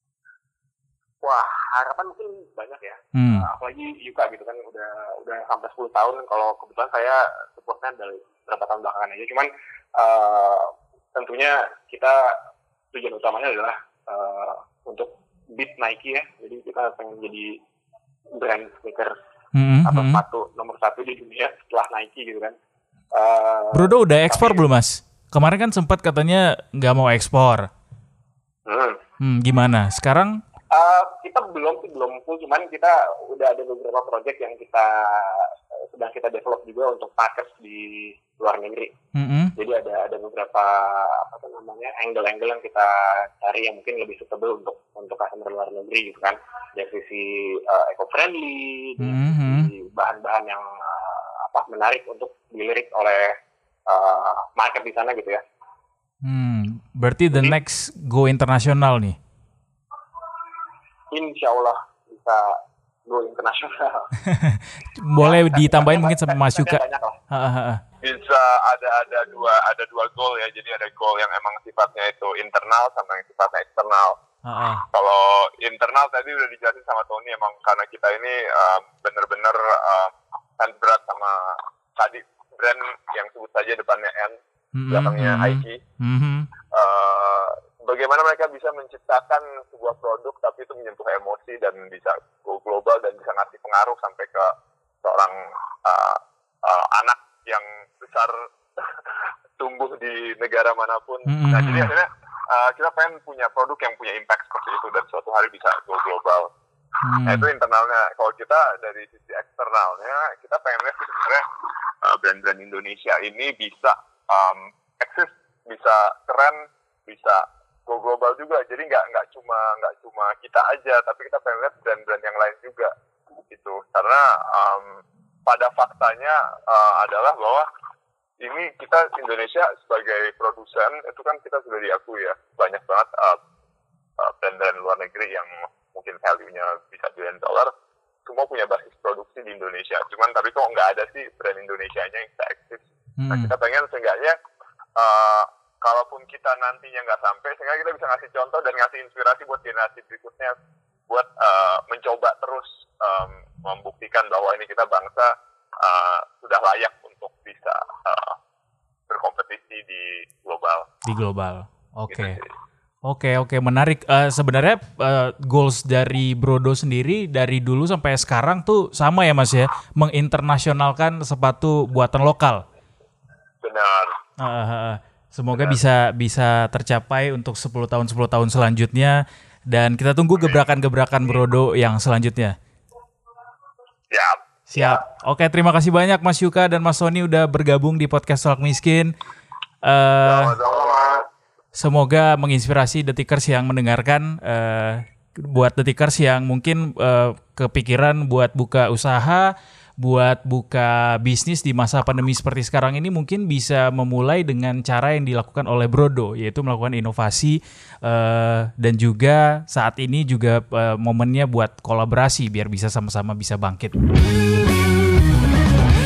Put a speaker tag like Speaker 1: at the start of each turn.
Speaker 1: Wah harapan mungkin banyak ya. Hmm. Uh, apalagi Yuka gitu kan udah udah sampai 10 tahun. Kalau kebetulan saya supportnya dari berapa tahun belakangan aja. Cuman uh, tentunya kita tujuan utamanya adalah uh, untuk beat Nike ya. Jadi kita pengen jadi brand sneaker mm-hmm. atau sepatu nomor satu di dunia setelah Nike gitu kan.
Speaker 2: Uh, Brodo udah ekspor belum mas? Kemarin kan sempat katanya nggak mau ekspor. Hmm. hmm gimana? Sekarang?
Speaker 1: Uh, kita belum sih belum full, cuman kita udah ada beberapa project yang kita sedang kita develop juga untuk package di luar negeri. Mm-hmm. Jadi ada ada beberapa apa namanya angle-angle yang kita cari yang mungkin lebih suitable untuk untuk customer luar negeri gitu kan. Dari sisi uh, eco-friendly, mm-hmm. dari bahan-bahan yang uh, apa menarik untuk dilirik oleh uh, market di sana gitu ya.
Speaker 2: Hmm, berarti the Jadi, next go internasional nih.
Speaker 1: Insya Allah bisa go internasional.
Speaker 2: Boleh ditambahin mungkin sama Mas Yuka.
Speaker 3: Bisa ada ada dua ada dua goal ya. Jadi ada goal yang emang sifatnya itu internal sama yang sifatnya eksternal. Uh-huh. Kalau internal tadi udah dijelasin sama Tony emang karena kita ini uh, bener-bener uh, kan berat sama tadi brand yang sebut saja depannya N, mm-hmm. belakangnya mm-hmm. Mm-hmm. Uh, bagaimana mereka bisa menciptakan sebuah produk tapi itu menyentuh emosi dan bisa go global dan bisa ngasih pengaruh sampai ke seorang uh, uh, anak yang besar tumbuh di negara mana pun. Mm-hmm. Nah jadi akhirnya uh, kita pengen punya produk yang punya impact seperti itu dan suatu hari bisa go global. Hmm. Nah itu internalnya. Kalau kita dari sisi eksternalnya, kita pengen lihat sebenarnya uh, brand-brand Indonesia ini bisa um, eksis, bisa keren, bisa go global juga. Jadi nggak nggak cuma nggak cuma kita aja, tapi kita pengen lihat brand-brand yang lain juga gitu. Karena um, pada faktanya uh, adalah bahwa ini kita Indonesia sebagai produsen itu kan kita sudah diakui ya banyak banget uh, uh, brand-brand luar negeri yang mungkin value-nya bisa billion dollar, semua punya basis produksi di Indonesia. Cuman tapi kok nggak ada sih brand Indonesia-nya yang bisa eksis. Nah, hmm. Nah kita pengen seenggaknya uh, kalaupun kita nantinya nggak sampai, sehingga kita bisa ngasih contoh dan ngasih inspirasi buat generasi berikutnya buat uh, mencoba terus um, membuktikan bahwa ini kita bangsa uh, sudah layak untuk bisa uh, berkompetisi di global.
Speaker 2: Di global, oke. Okay. Gitu Oke oke menarik. Uh, Sebenarnya uh, goals dari Brodo sendiri dari dulu sampai sekarang tuh sama ya Mas ya, menginternasionalkan sepatu buatan lokal.
Speaker 3: Benar. Uh,
Speaker 2: uh, semoga Benar. bisa bisa tercapai untuk 10 tahun 10 tahun selanjutnya dan kita tunggu gebrakan-gebrakan Brodo yang selanjutnya.
Speaker 3: Siap.
Speaker 2: Siap. Oke terima kasih banyak Mas Yuka dan Mas Sony udah bergabung di podcast Solak Miskin. Uh, Semoga menginspirasi detikers yang mendengarkan uh, buat detikers yang mungkin uh, kepikiran buat buka usaha, buat buka bisnis di masa pandemi seperti sekarang ini mungkin bisa memulai dengan cara yang dilakukan oleh Brodo yaitu melakukan inovasi uh, dan juga saat ini juga uh, momennya buat kolaborasi biar bisa sama-sama bisa bangkit.